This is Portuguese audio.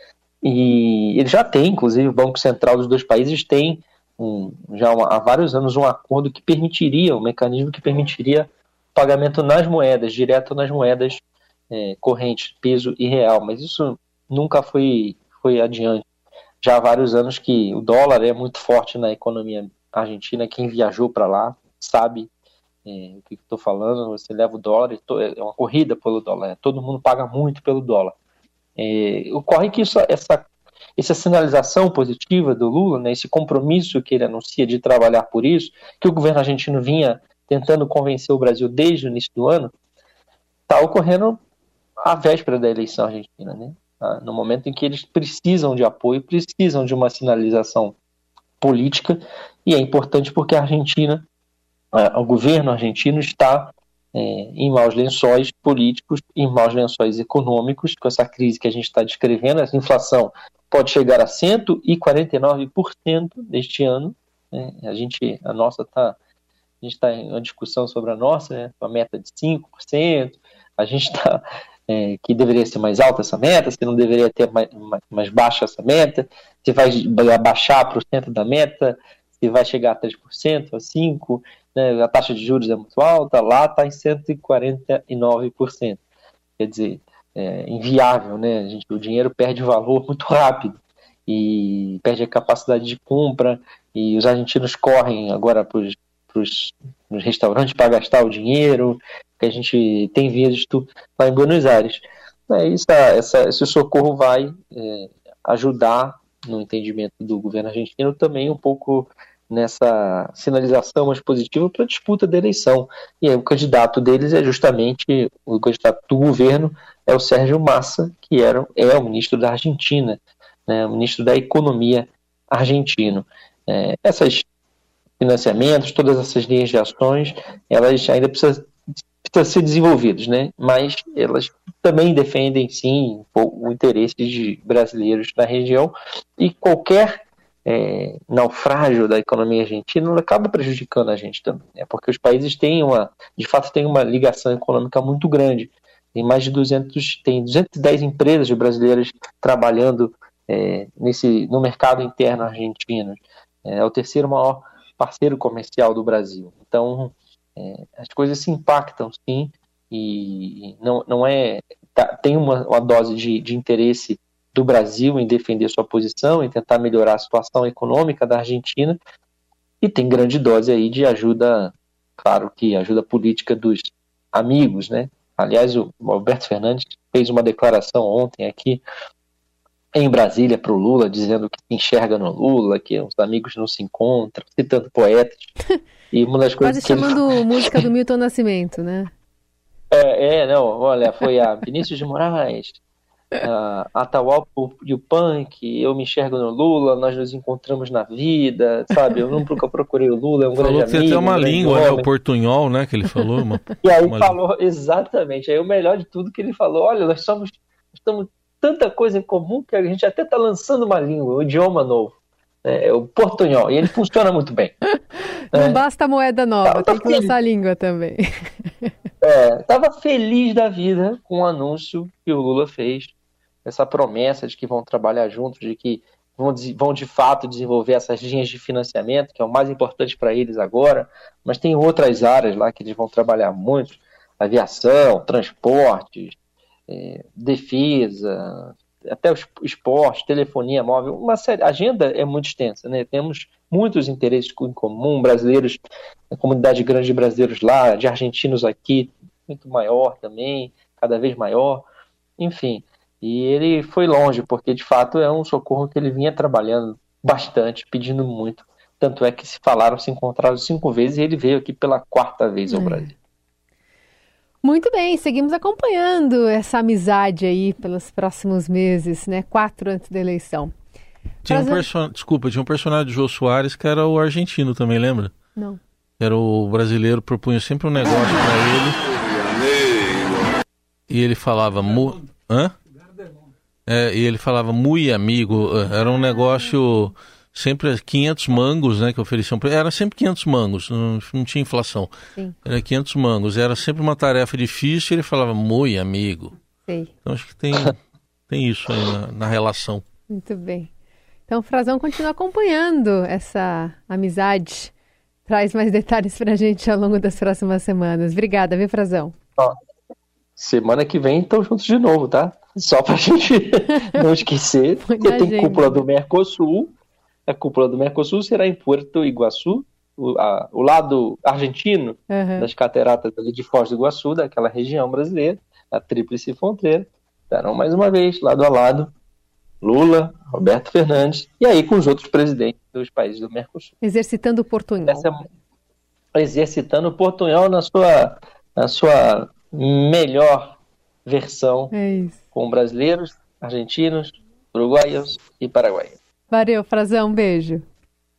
E ele já tem, inclusive, o Banco Central dos dois países tem um, já há vários anos um acordo que permitiria, um mecanismo que permitiria pagamento nas moedas, direto nas moedas é, correntes, peso e real, mas isso nunca foi, foi adiante. Já há vários anos que o dólar é muito forte na economia argentina, quem viajou para lá sabe é, o que estou falando, você leva o dólar, é uma corrida pelo dólar, todo mundo paga muito pelo dólar. É, ocorre que isso, essa, essa sinalização positiva do Lula, né, esse compromisso que ele anuncia de trabalhar por isso, que o governo argentino vinha tentando convencer o Brasil desde o início do ano, está ocorrendo à véspera da eleição argentina, né? Tá? no momento em que eles precisam de apoio, precisam de uma sinalização política, e é importante porque a Argentina, o governo argentino está é, em maus lençóis políticos, em maus lençóis econômicos, com essa crise que a gente está descrevendo, essa inflação pode chegar a 149% neste ano, né? a gente, a nossa está, a gente está em uma discussão sobre a nossa, né? a meta de 5%, a gente está é, que deveria ser mais alta essa meta, se não deveria ter mais, mais, baixa essa meta, se vai abaixar para o centro da meta, se vai chegar a 3%, a 5%, né, a taxa de juros é muito alta, lá está em 149%. Quer dizer, é inviável, né? A gente, o dinheiro perde valor muito rápido e perde a capacidade de compra e os argentinos correm agora para os restaurantes para gastar o dinheiro, que a gente tem visto lá em Buenos Aires. É, essa, essa, esse socorro vai é, ajudar no entendimento do governo argentino também um pouco nessa sinalização mais positiva para a disputa da eleição. E aí, o candidato deles é justamente o candidato do governo é o Sérgio Massa, que era, é o ministro da Argentina, né, o ministro da Economia argentino. É, esses financiamentos, todas essas linhas de ações, elas ainda precisam precisam ser desenvolvidos, né? Mas elas também defendem, sim, o interesse de brasileiros na região e qualquer é, naufrágio da economia argentina acaba prejudicando a gente também, né? porque os países têm uma, de fato, têm uma ligação econômica muito grande. Tem mais de 200, tem 210 empresas brasileiras trabalhando é, nesse, no mercado interno argentino. É, é o terceiro maior parceiro comercial do Brasil. Então, é, as coisas se impactam, sim, e não, não é. Tá, tem uma, uma dose de, de interesse do Brasil em defender sua posição, em tentar melhorar a situação econômica da Argentina, e tem grande dose aí de ajuda, claro que ajuda política dos amigos, né? Aliás, o Alberto Fernandes fez uma declaração ontem aqui em Brasília para o Lula, dizendo que se enxerga no Lula, que os amigos não se encontram, citando poetas. E uma das coisas Quase chamando ele... música do Milton Nascimento, né? É, é, não, olha, foi a Vinícius de Moraes, a Atahualpa e o Punk, eu me enxergo no Lula, nós nos encontramos na vida, sabe? Eu nunca procurei o Lula, é um falou grande que amigo. Tem uma língua, né? O portunhol, né? Que ele falou. Uma, e aí falou, língua. exatamente. Aí o melhor de tudo que ele falou, olha, nós somos, estamos tanta coisa em comum que a gente até está lançando uma língua, um idioma novo. Né? É o portunhol, e ele funciona muito bem. Não é. basta moeda nova, tá, tem que lançar a língua também. É, tava feliz da vida com o anúncio que o Lula fez, essa promessa de que vão trabalhar juntos, de que vão, vão de fato desenvolver essas linhas de financiamento, que é o mais importante para eles agora, mas tem outras áreas lá que eles vão trabalhar muito, aviação, transportes, é, defesa, até o esporte, telefonia móvel, uma série, a agenda é muito extensa, né? Temos muitos interesses em comum, brasileiros, a comunidade grande de brasileiros lá, de argentinos aqui, muito maior também, cada vez maior, enfim. E ele foi longe, porque de fato é um socorro que ele vinha trabalhando bastante, pedindo muito. Tanto é que se falaram, se encontraram cinco vezes e ele veio aqui pela quarta vez ao hum. Brasil. Muito bem, seguimos acompanhando essa amizade aí pelos próximos meses, né? Quatro antes da eleição. Tinha um person... Desculpa, tinha um personagem de Jô Soares que era o argentino também, lembra? Não. Era o brasileiro, propunha sempre um negócio para ele. E ele falava. Mu... Hã? É, e ele falava muito amigo. Era um negócio sempre 500 mangos, né, que ofereciam para Era sempre 500 mangos, não, não tinha inflação. Sim. Era 500 mangos, era sempre uma tarefa difícil e ele falava, muito amigo. Sim. Então acho que tem, tem isso aí na, na relação. Muito bem. Então o Frazão continua acompanhando essa amizade. Traz mais detalhes para a gente ao longo das próximas semanas. Obrigada, viu, Frazão? Ó, semana que vem estão juntos de novo, tá? Só para a gente não esquecer, porque tem cúpula do Mercosul. A cúpula do Mercosul será em Porto Iguaçu, o, a, o lado argentino uhum. das cataratas ali de Foz do Iguaçu, daquela região brasileira, a Tríplice Fronteira. Estarão mais uma vez lado a lado Lula, Roberto Fernandes, e aí com os outros presidentes dos países do Mercosul. Exercitando o portunhol. Essa, exercitando o portunhol na sua, na sua melhor versão é com brasileiros, argentinos, uruguaios e paraguaios. Valeu, Frazão, um beijo.